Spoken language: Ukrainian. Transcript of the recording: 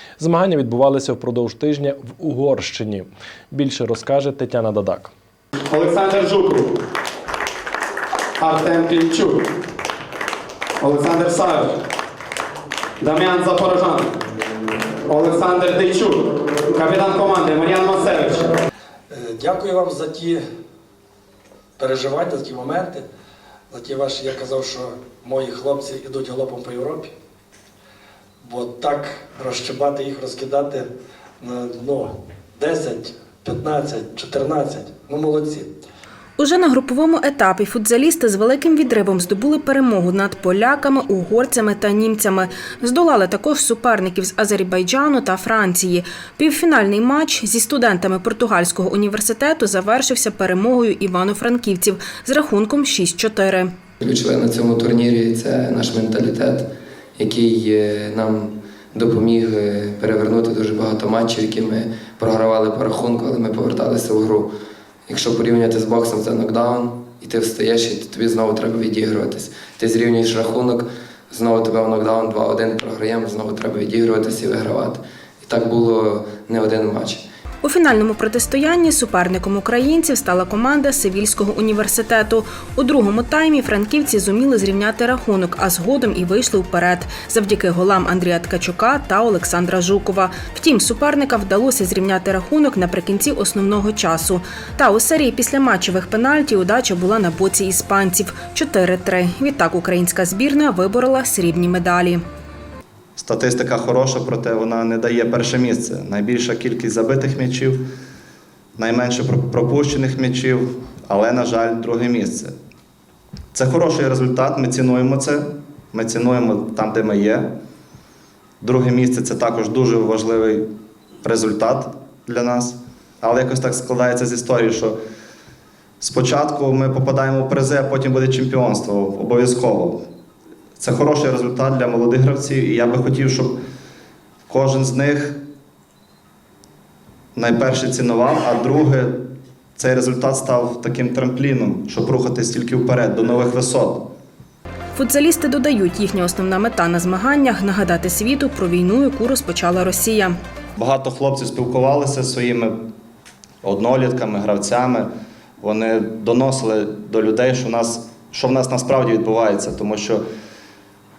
Змагання відбувалися впродовж тижня в Угорщині. Більше розкаже Тетяна Дадак. Олександр Жуков, Артем Клімчук, Олександр Савич, Дам'ян Запорожан, Олександр Дейчук, капітан команди Мар'ян Масевич. Дякую вам за ті переживання, за ті моменти, за ті ваші, я казав, що мої хлопці йдуть галопом по Європі. Бо так розщебати їх, розкидати на ну, 10, 15, 14, ну молодці. Уже на груповому етапі футзалісти з великим відривом здобули перемогу над поляками, угорцями та німцями. Здолали також суперників з Азербайджану та Франції. Півфінальний матч зі студентами португальського університету завершився перемогою івано-франківців з рахунком 6-4. Ключове на цьому турнірі це наш менталітет, який е, нам допоміг е, перевернути дуже багато матчів, які ми програвали по рахунку, але ми поверталися в гру. Якщо порівняти з боксом, це нокдаун, і ти встаєш, і тобі знову треба відігруватись. Ти зрівнюєш рахунок, знову тебе в нокдаун 2-1 програємо, знову треба відігруватись і вигравати. І так було не один матч. У фінальному протистоянні суперником українців стала команда Севільського університету. У другому таймі франківці зуміли зрівняти рахунок, а згодом і вийшли вперед завдяки голам Андрія Ткачука та Олександра Жукова. Втім, суперника вдалося зрівняти рахунок наприкінці основного часу. Та у серії після матчевих пенальті удача була на боці іспанців 4-3. Відтак українська збірна виборола срібні медалі. Статистика хороша, проте вона не дає перше місце. Найбільша кількість забитих м'ячів, найменше пропущених м'ячів, але, на жаль, друге місце. Це хороший результат, ми цінуємо це. Ми цінуємо там, де ми є. Друге місце це також дуже важливий результат для нас. Але якось так складається з історії, що спочатку ми попадаємо в призи, а потім буде чемпіонство обов'язково. Це хороший результат для молодих гравців, і я би хотів, щоб кожен з них найперше цінував, а друге, цей результат став таким трампліном, щоб рухатись тільки вперед, до нових висот. Футзалісти додають, їхня основна мета на змаганнях нагадати світу про війну, яку розпочала Росія. Багато хлопців спілкувалися зі своїми однолітками, гравцями. Вони доносили до людей, що, в нас, що в нас насправді відбувається, тому що